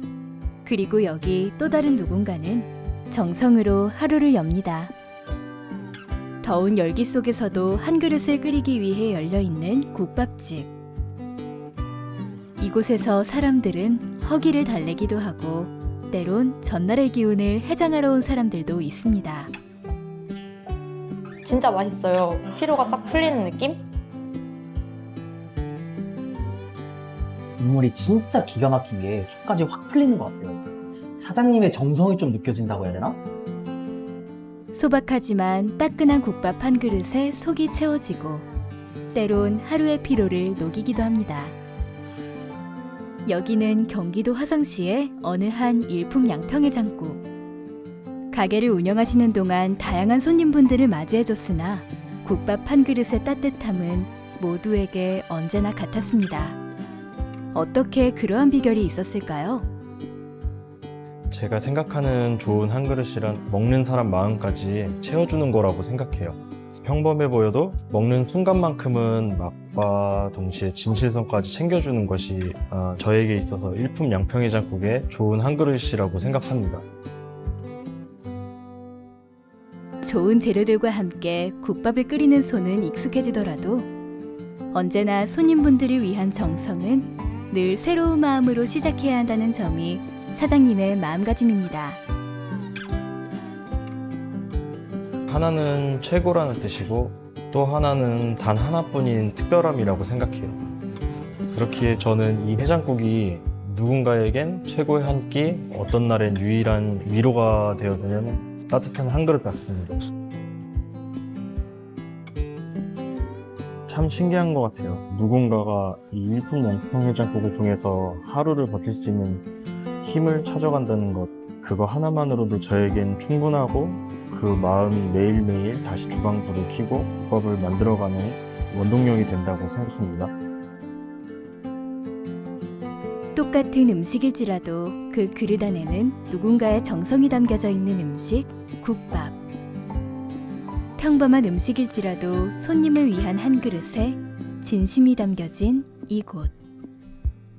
그리고 여기 또 다른 누군가는 정성으로 하루를 엽니다. 더운 열기 속에서도 한 그릇을 끓이기 위해 열려 있는 국밥집. 이곳에서 사람들은 허기를 달래기도 하고 때론 전날의 기운을 해장하러 온 사람들도 있습니다. 진짜 맛있어요. 피로가 싹 풀리는 느낌? 국물이 진짜 기가 막힌 게 속까지 확 풀리는 것 같아요. 사장님의 정성이 좀 느껴진다고 해야 되나? 소박하지만 따끈한 국밥 한 그릇에 속이 채워지고 때론 하루의 피로를 녹이기도 합니다. 여기는 경기도 화성시의 어느 한 일품 양평해장국. 가게를 운영하시는 동안 다양한 손님분들을 맞이해줬으나 국밥 한 그릇의 따뜻함은 모두에게 언제나 같았습니다. 어떻게 그러한 비결이 있었을까요? 제가 생각하는 좋은 한 그릇이란 먹는 사람 마음까지 채워주는 거라고 생각해요. 평범해 보여도 먹는 순간만큼은 맛과 동시에 진실성까지 챙겨주는 것이 아, 저에게 있어서 일품 양평해장국의 좋은 한 그릇이라고 생각합니다. 좋은 재료들과 함께 국밥을 끓이는 손은 익숙해지더라도 언제나 손님분들을 위한 정성은 늘 새로운 마음으로 시작해야 한다는 점이 사장님의 마음가짐입니다. 하나는 최고라는 뜻이고 또 하나는 단 하나뿐인 특별함이라고 생각해요. 그렇기에 저는 이 해장국이 누군가에겐 최고의 한 끼, 어떤 날엔 유일한 위로가 되어주는 따뜻한 한 그릇 같습니다. 참 신기한 것 같아요. 누군가가 이 일품 양평해장국을 통해서 하루를 버틸 수 있는 힘을 찾아간다는 것, 그거 하나만으로도 저에겐 충분하고 그 마음이 매일매일 다시 주방불을 켜고 국밥을 만들어가는 원동력이 된다고 생각합니다. 똑같은 음식일지라도 그 그릇 안에는 누군가의 정성이 담겨져 있는 음식, 국밥. 평범한 음식일지라도 손님을 위한 한 그릇에 진심이 담겨진 이곳.